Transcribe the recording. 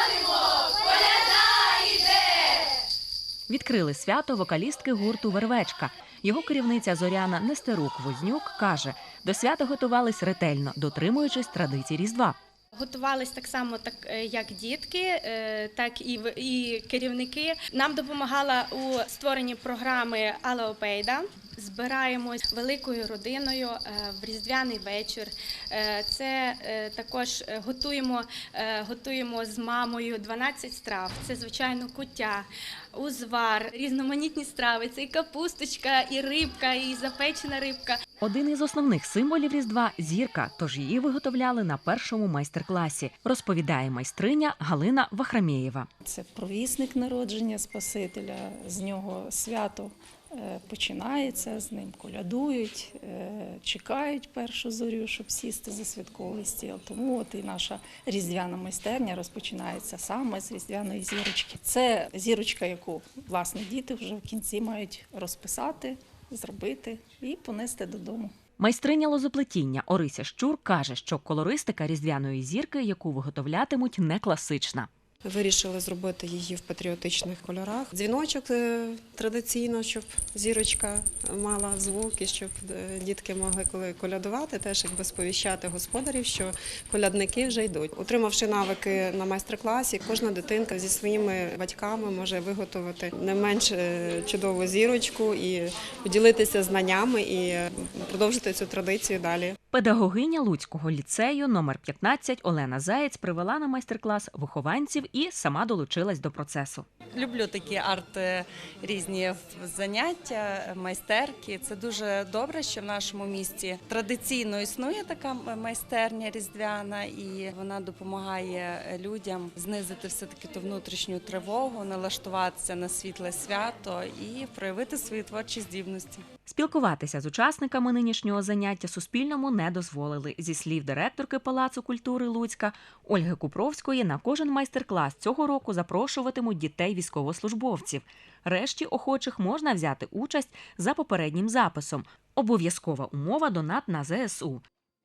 Відкрили свято вокалістки гурту Вервечка. Його керівниця Зоряна Нестерук Вознюк каже: до свята готувались ретельно, дотримуючись традицій Різдва. Готувались так само, так е, як дітки, е, так і і керівники. Нам допомагала у створенні програми Алла Опейда. Збираємось великою родиною е, в різдвяний вечір. Е, Це е, також готуємо, готуємо з мамою 12 страв. Це звичайно куття, узвар, різноманітні страви. Це і капусточка, і рибка, і запечена рибка. Один із основних символів Різдва зірка, тож її виготовляли на першому майстер-класі, розповідає майстриня Галина Вахрамєєва. Це провісник народження Спасителя, з нього свято починається, з ним колядують, е, чекають першу зорю, щоб сісти за святковий стіл. Тому от і наша різдвяна майстерня розпочинається саме з різдвяної зірочки. Це зірочка, яку власне діти вже в кінці мають розписати, зробити і понести додому. Майстриня лозоплетіння Орися Щур каже, що колористика різдвяної зірки, яку виготовлятимуть, не класична. Вирішили зробити її в патріотичних кольорах. Дзвіночок е, традиційно, щоб зірочка мала звук і щоб е, дітки могли коли колядувати, теж якби сповіщати господарів, що колядники вже йдуть. Отримавши навики на майстер-класі, кожна дитинка зі своїми батьками може виготовити не менш е, чудову зірочку і поділитися знаннями і продовжити цю традицію далі. Педагогиня Луцького ліцею номер 15 Олена Заєць привела на майстер-клас вихованців і сама долучилась до процесу. Люблю такі арт різні заняття, майстерки. Це дуже добре, що в нашому місті традиційно існує така майстерня різдвяна, і вона допомагає людям знизити все таки ту внутрішню тривогу, налаштуватися на світле свято і проявити свої творчі здібності. Спілкуватися з учасниками нинішнього заняття Суспільному не дозволили. Зі слів директорки Палацу культури Луцька Ольги Купровської, на кожен майстер-клас цього року запрошуватимуть дітей військовослужбовців. Решті охочих можна взяти участь за попереднім записом. Обов'язкова умова донат на ЗСУ.